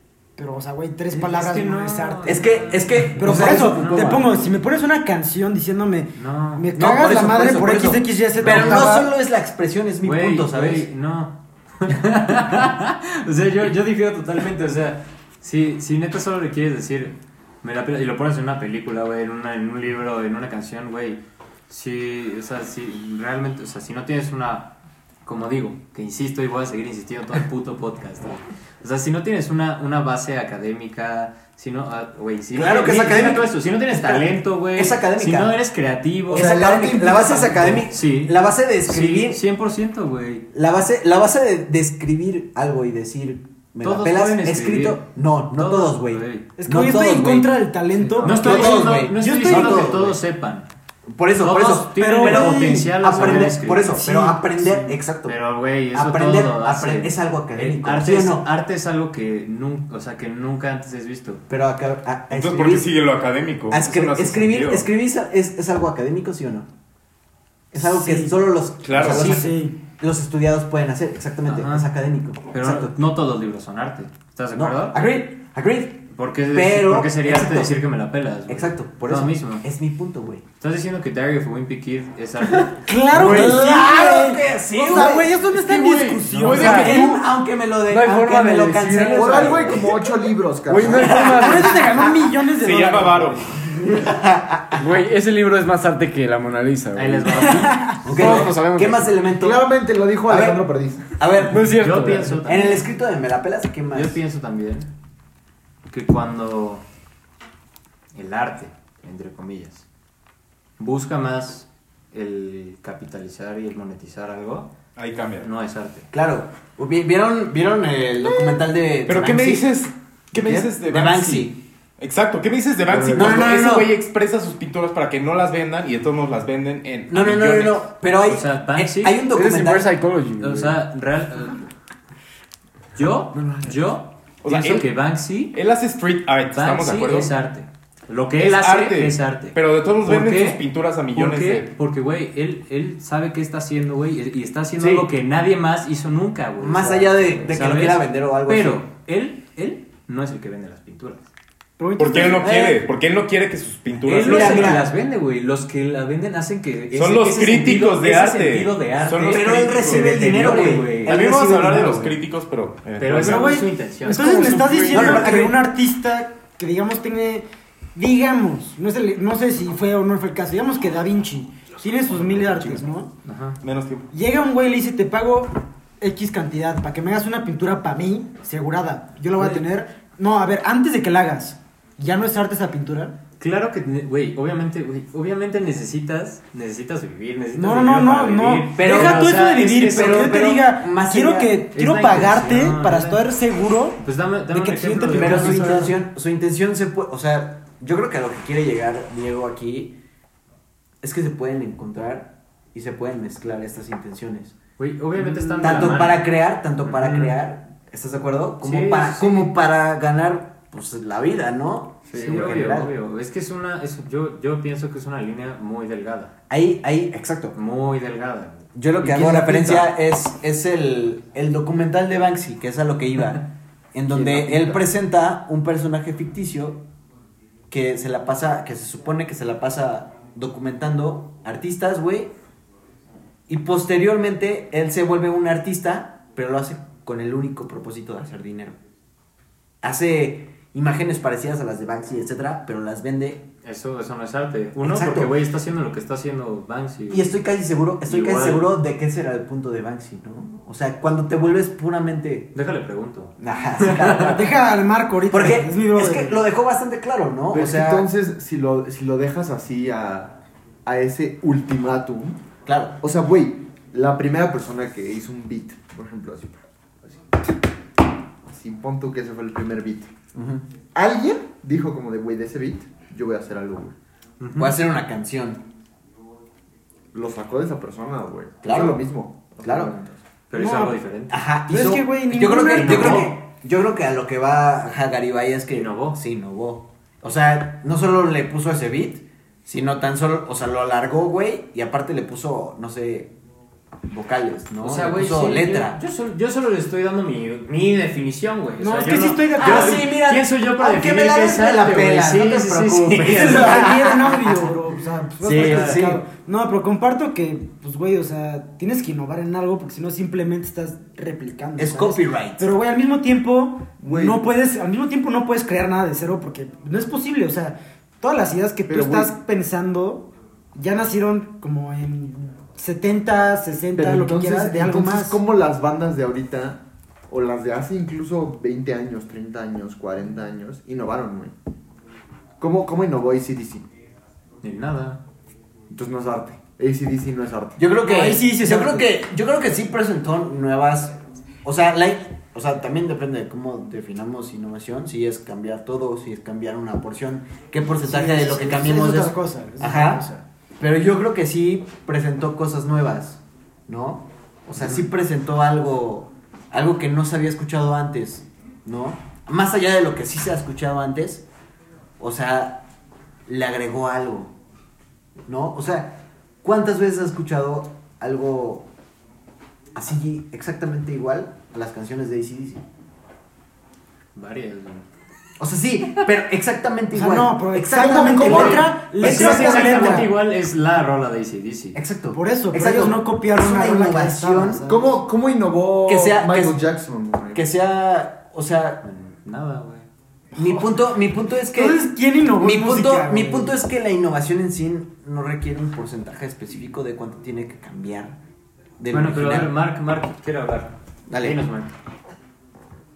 Pero, o sea, güey, tres Es palabras que no no. es arte. Es que, es que. Pero o sea, por eso, no, te va. pongo, si me pones una canción diciéndome, No. me No, cagas por eso, la madre eso, por, eso. XXYZ, Pero no octava, solo es la expresión, es mi Güey, punto, ¿sabes? güey, no. o sea, yo, yo difiero totalmente. O sea, si, si neta solo le quieres decir, me la pela- y lo pones en una película, güey, en, una- en un libro, en una canción, güey. Si, o sea, si realmente, o sea, si no tienes una, como digo, que insisto y voy a seguir insistiendo todo el puto podcast, güey. O sea, si no tienes una, una base académica, si no, ah, güey, si Claro no, que es deja académica. todo eso, si no tienes talento, güey. Es académica. Si no eres creativo. O sea, el la, arte la base es implica académica. Sí. La base de sí, escribir. 100%, güey. La base, la base de, de escribir algo y decir. Me la Todos pelas pueden escribir. escrito. No, no Todos, todos, güey. güey. Es que No yo estoy todos, en güey. contra del talento. No estoy No todos, diciendo, güey. no estoy Yo estoy- diciendo no que todos, todos güey. sepan. Por eso, por Todos eso. tienen pero, el güey, potencial de saber aprender, escribir. por eso, Sí, pero aprender, sí. exacto. Pero, güey, eso aprender, todo hace- aprender es algo académico. Eh, Arte, ¿sí o es, no? arte es algo que nunca, o sea, que nunca antes has visto. Pero acá, a, a Entonces, ¿por qué escribir, sigue lo académico? a Eso Ah, escri- no hace escribir, sentido. escribir es, es- es algo académico, ¿sí o no? Es algo Sí. que solo los, Claro. o sea, Sí, los, sí. los estudiados pueden hacer, exactamente, Ajá. es académico. Pero exacto. no todos los libros son arte. ¿Estás de No, acuerdo? agreed, agreed. ¿Por qué, Pero- por qué sería arte exacto. decir que me la pelas? güey? Exacto, por Lo eso mismo. es mi punto, güey. ¿Estás diciendo que Diary of a Wimpy Kid es arte? Claro que sí. Claro güey. que sí, O sea, güey. güey, esto no está en güey. discusión. No, o sea, güey. que- Aunque, aunque me lo de, No hay aunque forma me de lo decir canceles, eso, Por güey. algo hay como ocho libros, cabrón. Güey, no hay Por forma. eso te ganó millones de Se dólares. llama Varo. Güey, ese libro es más arte que la Mona Lisa, güey. Ahí les va. Ok, Todos lo sabemos. ¿Qué más elemento? Claramente lo dijo A ver. Alejandro Perdiz. A ver, Pues No es cierto. Yo güey. pienso en el escrito de me la pelas, ¿qué más? Yo pienso también que cuando el arte, entre comillas, busca más el capitalizar y el monetizar algo Ahí cambia. no es arte. Claro. Vi- ¿Vieron, vieron el documental de. Pero de ¿qué me Banksy? dices? ¿Qué me ¿Qué? dices de De Banksy? Banksy. Exacto, ¿qué me dices de Banksy? No, Cuando no, no, ese no. güey expresa sus pinturas para que no las vendan y de todos modos las venden en No, no, no, no, millones. no. Pero hay, eh, O sea, Banksy- hay un Ese es documental. inverse psychology. O güey. sea, real, eh, yo, yo O sea, pienso él- que Banksy, Él hace street art, ¿estamos de Banksy acuerdo? es arte. Lo que él hace es arte. Pero de todos modos ¿Por venden qué? sus pinturas a ¿Por millones qué? de... Porque, güey, él, él sabe qué está haciendo, güey, y está haciendo Sí. lo que nadie más hizo nunca, güey. Más O sea, allá de, de que lo ¿sabes? quiera vender o algo Pero así. él, él no es el que vende las pinturas. Porque él no Eh. quiere, porque él no quiere que sus pinturas... Él no es el mira. que las vende, güey. Los que la venden hacen que. Son los críticos sentido- de ese arte. sentido de arte. Son los Pero él críticos recibe el de dinero, interiores, güey. güey. También Él vamos a recibe hablar de dinero, los güey. críticos, pero... eh, Pero esa no güey, es su intención. Entonces como me su estás prima. diciendo No, no, que no. un artista que digamos tiene, digamos, no, es el- no sé si fue o no fue el caso, digamos que Da Vinci tiene sus mil de artes, ¿no? Menos tiempo. Llega un güey y le dice, te pago X cantidad para que me hagas una pintura para mí, asegurada, yo la voy a tener. No, a ver, antes de que la hagas, ¿ya no es arte esa pintura? Claro que, güey, obviamente, güey, obviamente necesitas, necesitas vivir, necesitas No, no, dinero no, para vivir, no. pero, Deja tú o eso sea, de es vivir, que pero, son- que yo te pero diga, más quiero, allá- que, es quiero la pagarte intención, para es la- estar seguro. Pues dame, dame de un que te ejemplo. sientes de- Pero Pero su eso- intención, su intención se puede, o sea, yo creo que a lo que quiere llegar Diego aquí es que se pueden encontrar y se pueden mezclar estas intenciones. Güey, obviamente están de la Tanto mano. para crear, tanto para Ujú. crear, ¿estás de acuerdo? Como Sí, para sí. como para ganar pues la vida, ¿no? Sí, En obvio, general. obvio. Es que es una, es- yo, yo pienso que es una línea muy delgada, Ahí ahí exacto. muy delgada. güey. Yo lo ¿Y que quién hago la referencia pinta? es, es el, el documental de Banksy, que es a lo que iba, en ¿Quién la donde él pinta? presenta un personaje ficticio que se la pasa, que se supone que se la pasa documentando artistas, güey, y posteriormente él se vuelve un artista, pero lo hace con el único propósito de hacer dinero. Hace imágenes parecidas a las de Banksy, etcétera, pero las vende Eso, eso no es arte. Uno, Exacto. porque, güey, está haciendo lo que está haciendo Banksy. y estoy casi seguro, estoy Igual. casi seguro de que ese era el punto de Banksy, ¿no? O sea, cuando te vuelves puramente. Déjale pregunto. Ajá, sí, claro. Deja al marco ahorita. Porque es mi brother. es que lo dejó bastante claro, ¿no? Pero O es que sea, entonces, si lo, si lo dejas así a, a ese ultimátum, claro. o sea, güey, la primera persona que hizo un beat, por ejemplo, así, así, así pon tú que ese fue el primer beat. Ujú. Alguien dijo como de, güey, de ese beat, yo voy a hacer algo, güey. Voy a hacer una canción. Lo sacó de esa persona, güey. Claro. Hizo lo mismo. Claro. Pero es No. algo diferente. Ajá. Pero es hizo- que, güey, yo ningún creo que, yo artista- creo que yo creo que a lo que va ajá, Garibay es que Innovó. Sí, innovó. O sea, no solo le puso ese beat, sino tan solo, o sea, lo alargó, güey, y aparte le puso, no sé, vocales, ¿no? O sea, Le güey, puso sí, letra. Yo, yo solo, yo solo le estoy dando mi, mi definición, güey. No, o sea, es yo que sí estoy de acuerdo. yo- Ah, sí, mira, ¿Quién soy yo para aunque definir me la qué des, es me la arte, güey? pela, Sí, no te sí, sí, preocupes. sí. Es lo que quieren, obvio, bro. O sea, pues, Sí, vas a sí. mercado. No, pero comparto que, pues, güey, o sea, tienes que innovar en algo porque si no simplemente estás replicando. Es ¿sabes? copyright. Pero, güey, al mismo tiempo, Güey. no puedes, al mismo tiempo no puedes crear nada de cero porque no es posible. O sea, todas las ideas que Pero, tú güey. estás pensando ya nacieron como en 70, 60, Pero lo entonces, que quieras, de algo entonces, más. ¿cómo las bandas de ahorita, o las de hace incluso 20 años, 30 años, 40 años, innovaron, güey? ¿Cómo, ¿Cómo innovó ACDC? Ni nada. Entonces no es arte. ACDC no es arte. Yo creo que. No, ahí sí, sí, yo sí. creo que. Yo creo que sí presentó nuevas. O sea, la- o sea, también depende de cómo definamos innovación. Si es cambiar todo, si es cambiar una porción, qué porcentaje de lo que cambiemos es es. otra cosa. es otra Ajá. cosa. Pero yo creo que sí presentó cosas nuevas, ¿no? O sea, sí presentó algo. Algo que no se había escuchado antes, ¿no? Más allá de lo que sí se ha escuchado antes, o sea, le agregó algo, ¿no? O sea, ¿cuántas veces has escuchado algo así exactamente igual a las canciones de ACDC? Varias, güey. O sea, sí, pero exactamente O sea, igual. no, pero exactamente igual. letra, Pues letra sí, por sí, exactamente letra. igual es la rola de ACDC. Exacto. Por eso, pero Exacto. ellos no copiaron Es una rola que ya innovación. estaba, ¿sabes? ¿Cómo, cómo innovó Que sea- Michael que- Jackson, güey? Que sea, o sea, Nada, güey. mi punto, mi punto es que Entonces, ¿quién innovó mi en punto, música, mi güey? punto es que la innovación en sí no requiere un porcentaje específico de cuánto tiene que cambiar del Bueno, pero a ver, original. Mark, Mark, quiero hablar. Dale. Dinos, Mark.